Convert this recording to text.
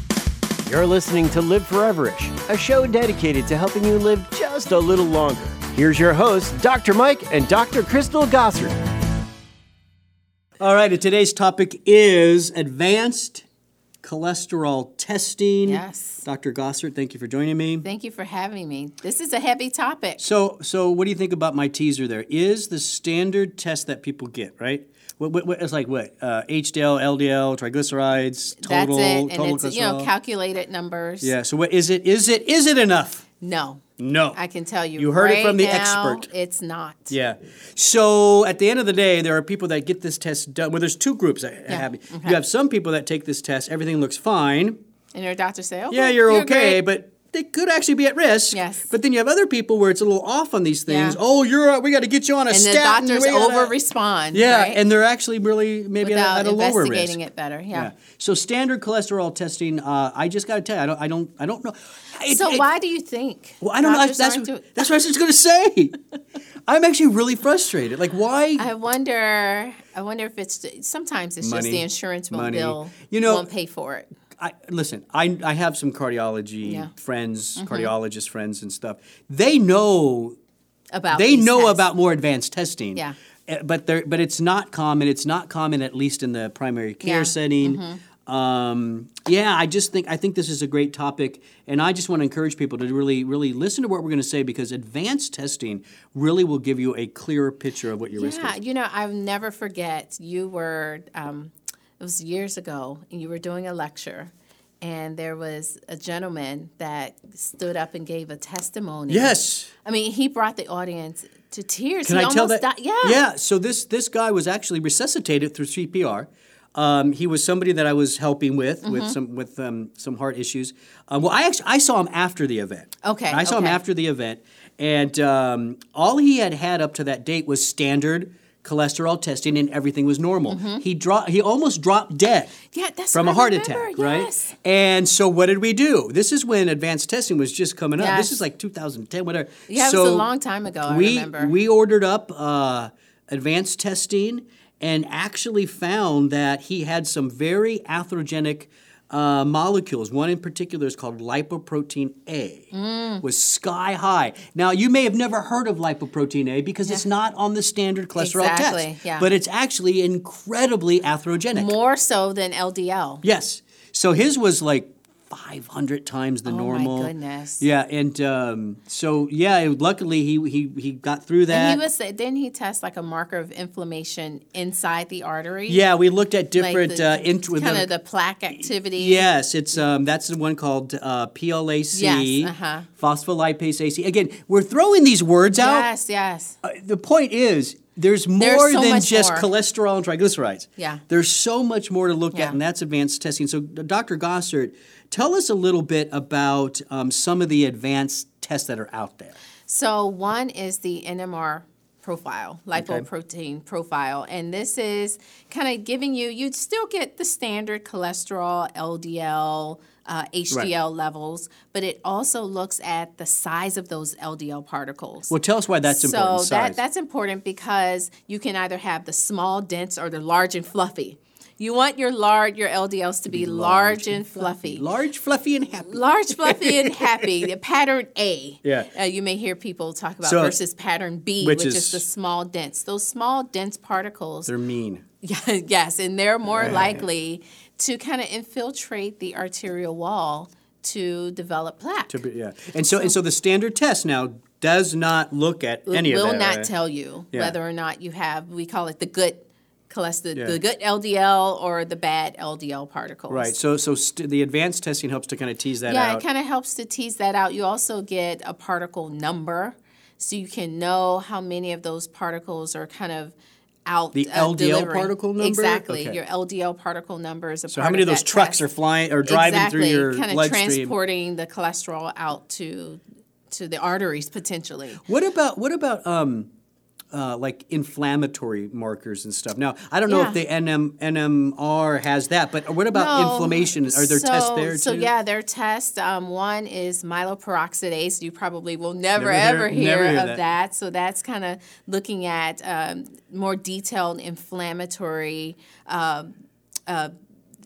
You're listening to Live Foreverish, a show dedicated to helping you live just a little longer. Here's your hosts, Dr. Mike and Dr. Crystal Gossard. All right, and today's topic is advanced cholesterol testing. Yes. Dr. Gossard, thank you for joining me. Thank you for having me. This is a heavy topic. So, so what do you think about my teaser there? Is the standard test that people get right? What, what, what it's like what uh, HDL, LDL, triglycerides, total, That's it. And total it's, cholesterol. you know, calculated numbers. yeah. So what is it? Is it is it enough? No, No. I can tell you. You heard it right from the now, expert. It's not. Yeah. So at the end of the day, there are people that get this test done. Well, there's two groups that Yeah. have it. Okay. You have some people that take this test. Everything looks fine. And your doctor say, okay, yeah, you're, okay, great. but they could actually be at risk. Yes. But then you have other people where it's a little off on these things. Yeah. Oh, you're uh, we got to get you on a and the statin. doctors we gotta- over respond. Yeah, right? and they're actually really maybe at a- without at a, lower risk. investigating it better. Yeah. So standard cholesterol testing, uh, I just got to tell you, I don't, I don't, I don't know. It- so it- why do you think? Well, I don't know. I- doctors That's aren't doing- what, that's what I was just gonna say. I'm actually really frustrated. Like, why? I wonder. I wonder if it's sometimes it's Money, just the insurance won't money. bill. You know- won't pay for it. I, listen, I, I have some cardiology Yeah. Mm-hmm. friends, cardiologist friends and stuff. They know About they these know tests. about more advanced testing. Yeah. Uh, But there, but it's not common. It's not common, at least in the primary care Yeah. Mm-hmm. setting. Um, yeah, I just think I think this is a great topic, and I just want to encourage people to really, really listen to what we're going to say because advanced testing really will give you a clearer picture of what your risk Yeah, is. you know, I'll never forget. You were, um, it was years ago, and you were doing a lecture, and there was a gentleman that stood up and gave a testimony. Yes. I mean, he brought the audience to tears. Can he I tell almost that? Died. Yeah. Yeah. So this this guy was actually resuscitated through CPR. Um, he was somebody that I was helping with with Mm-hmm. some with um, some heart issues. Um, well, I actually I saw him after the event. Okay, I saw him okay. after the event, and um, all he had had up to that date was standard cholesterol testing, and everything was normal. He dro- He almost dropped dead Yeah, that's from what a Mm-hmm. I heart remember, attack, right? yes. And so, what did we do? This is when advanced testing was just coming up. This Yes. is like 2010, whatever. Yeah, it was a so long time ago, Oh, I we remember. we ordered up uh, advanced testing and actually found that he had some very atherogenic. Uh, molecules. One in particular is called lipoprotein A. Mm. Was sky high. Now you may have never heard of lipoprotein A because it's not on the standard cholesterol Exactly, test. yeah. But it's actually incredibly atherogenic. More so than LDL. Yes. So his was like 500 times the Oh, my normal. goodness. Yeah, and um, so yeah, it- luckily he he he got through that. And he was didn't he test like a marker of inflammation inside the artery? yeah, we looked at different uh, int- with kind the- of the plaque activity. Yes, it's um, that's the one called uh, PLAC, Yes, uh-huh. phospholipase AC. Again, we're throwing these words out. Yes, yes. Uh, the point is, there's more so than much just more. cholesterol and triglycerides. Yeah. There's so much more to look Yeah. at, and that's advanced testing. So, D- Dr. Gossard, tell us a little bit about um, some of the advanced tests that are out there. So one is the NMR profile, lipoprotein profile, and this is kind of giving you. You'd still get the standard cholesterol, LDL, uh, HDL levels, but it also looks at the size of those LDL particles. Well, tell us why that's important. So size. that, that's important because you can either have the small, dense, or the large and fluffy. You want your large, your LDLs to be large, and fluffy. large, fluffy, and happy. Large, fluffy, and happy. The pattern A. Yeah. Uh, you may hear people talk about So- versus pattern B, which which, is, is- the small, dense. Those small, dense particles. They're mean. Yeah, yes, and they're more likely to kind of infiltrate the arterial wall to develop plaque. To be- yeah. And so, and so the standard test now does not look at any will of that. not right? tell you Yeah. whether or not you have we call it the good cholesterol Yeah. the good LDL or the bad LDL particles. Right. So, so st- the advanced testing helps to kind of tease that Yeah, out. it kind of helps to tease that out. You also get a particle number so you can know how many of those particles are kind of out The uh, LDL delivering. particle number? Exactly. Okay. Your LDL particle number is a so, how many of those trucks are flying or driving through exactly, your kind of bloodstream? transporting the cholesterol out to to the arteries potentially. What about what about um, uh, like inflammatory markers and stuff. Now, I don't know if Yeah. the NM, NMR has that, but what about No, inflammation? Are there tests Oh, so- there So too? yeah, their test. Um, one is myeloperoxidase. You probably will never, Never hear- ever hear, never hear of that. that. So that's kind of looking at um, more detailed inflammatory. Um, uh,